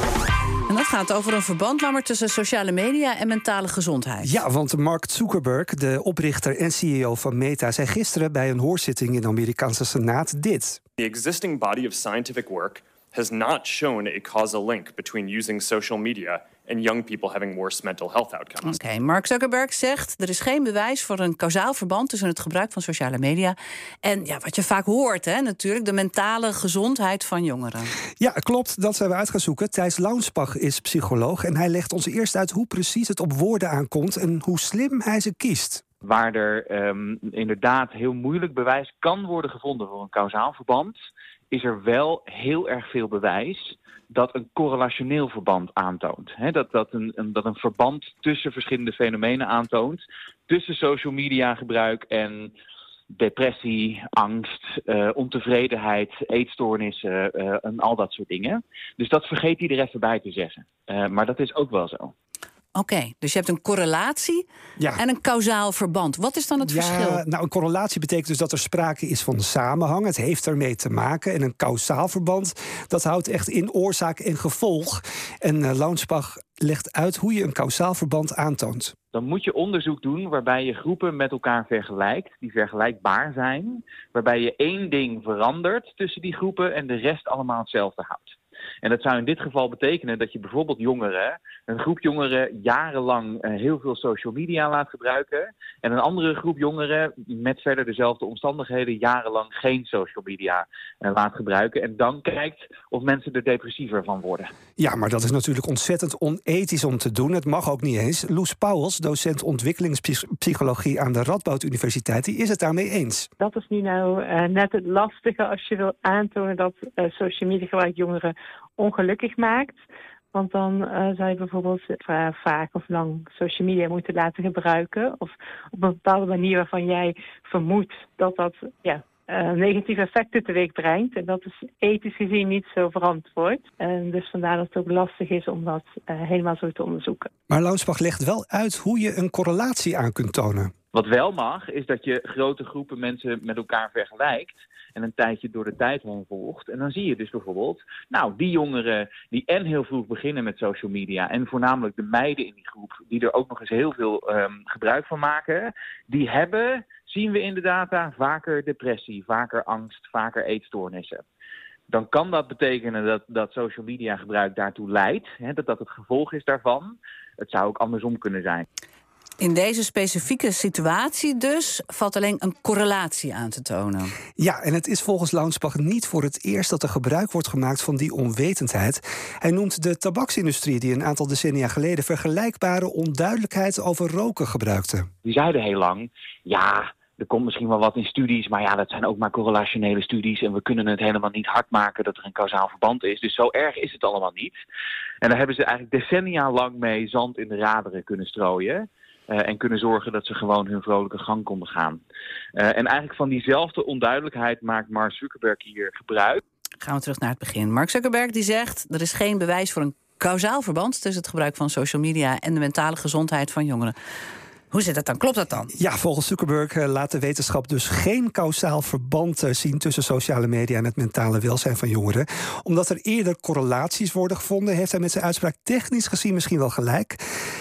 En dat gaat over een verband tussen sociale media en mentale gezondheid. Ja, want Mark Zuckerberg, de oprichter en CEO van Meta, zei gisteren bij een hoorzitting in de Amerikaanse Senaat dit. The existing body of scientific work has not shown a causal link between using social media and young people having worse mental health outcomes. Oké, Mark Zuckerberg zegt er is geen bewijs voor een kausaal verband tussen het gebruik van sociale media en ja, wat je vaak hoort, hè, natuurlijk, de mentale gezondheid van jongeren. Ja, klopt. Dat zijn we uit gaan zoeken. Thijs Launsbach is psycholoog en hij legt ons eerst uit hoe precies het op woorden aankomt en hoe slim hij ze kiest. Waar er ehm, inderdaad heel moeilijk bewijs kan worden gevonden voor een kausaal verband, is er wel heel erg veel bewijs dat een correlationeel verband aantoont. dat, dat, een, een, dat een verband tussen verschillende fenomenen aantoont. Tussen social media gebruik en depressie, angst, uh, ontevredenheid, eetstoornissen uh, en al dat soort dingen. Dus dat vergeet er even bij te zeggen. Uh, maar dat is ook wel zo. Oké, dus je hebt een correlatie en een kausaal verband. Wat is dan het ja, verschil? Nou, een correlatie betekent dus dat er sprake is van samenhang. Het heeft ermee te maken. En een kausaal verband, dat houdt echt in oorzaak en gevolg. En uh, Launsbach legt uit hoe je een kausaal verband aantoont. Dan moet je onderzoek doen waarbij je groepen met elkaar vergelijkt, die vergelijkbaar zijn. Waarbij je één ding verandert tussen die groepen en de rest allemaal hetzelfde houdt. En dat zou in dit geval betekenen dat je bijvoorbeeld jongeren, een groep jongeren jarenlang uh, heel veel social media laat gebruiken. En een andere groep jongeren met verder dezelfde omstandigheden jarenlang geen social media uh, laat gebruiken. En dan kijkt of mensen er depressiever van worden. Ja, maar dat is natuurlijk ontzettend onethisch om te doen. Het mag ook niet eens. Loes Pauwels, docent ontwikkelingspsychologie aan de Radboud Universiteit, die is het daarmee eens. Dat is nu nou uh, net het lastige als je wil aantonen dat social media gebruik jongeren ongelukkig maakt. Want dan uh, zou je bijvoorbeeld uh, vaak of lang social media moeten laten gebruiken. Of op een bepaalde manier waarvan jij vermoedt dat dat ja, uh, negatieve effecten teweeg brengt. En dat is ethisch gezien niet zo verantwoord. En dus vandaar dat het ook lastig is om dat helemaal zo te onderzoeken. Maar Launsbach legt wel uit hoe je een correlatie aan kunt tonen. Wat wel mag, is dat je grote groepen mensen met elkaar vergelijkt en een tijdje door de tijd heen volgt. En dan zie je dus bijvoorbeeld, nou, die jongeren die en heel vroeg beginnen met social media en voornamelijk de meiden in die groep, die er ook nog eens heel veel um, gebruik van maken, die hebben, zien we in de data, vaker depressie, vaker angst, vaker eetstoornissen dan kan dat betekenen dat, dat social media gebruik daartoe leidt. Hè, dat dat het gevolg is daarvan. Het zou ook andersom kunnen zijn. In deze specifieke situatie dus valt alleen een correlatie aan te tonen. Ja, en het is volgens Launsbach niet voor het eerst dat er gebruik wordt gemaakt van die onwetendheid. Hij noemt de tabaksindustrie die een aantal decennia geleden vergelijkbare onduidelijkheid over roken gebruikte. Die zeiden heel lang, ja, er komt misschien wel wat in studies, maar ja, dat zijn ook maar correlationele studies. En we kunnen het helemaal niet hard maken dat er een kausaal verband is. Dus zo erg is het allemaal niet. En daar hebben ze eigenlijk decennia lang mee zand in de raderen kunnen strooien. Uh, en kunnen zorgen dat ze gewoon hun vrolijke gang konden gaan. Uh, en eigenlijk van diezelfde onduidelijkheid maakt Mark Zuckerberg hier gebruik. Gaan we terug naar het begin. Mark Zuckerberg die zegt er is geen bewijs voor een kausaal verband tussen het gebruik van social media en de mentale gezondheid van jongeren. Hoe zit dat dan? Klopt dat dan? Ja, volgens Zuckerberg uh, laat de wetenschap dus geen kausaal verband zien tussen sociale media en het mentale welzijn van jongeren. Omdat er eerder correlaties worden gevonden, heeft hij met zijn uitspraak technisch gezien misschien wel gelijk.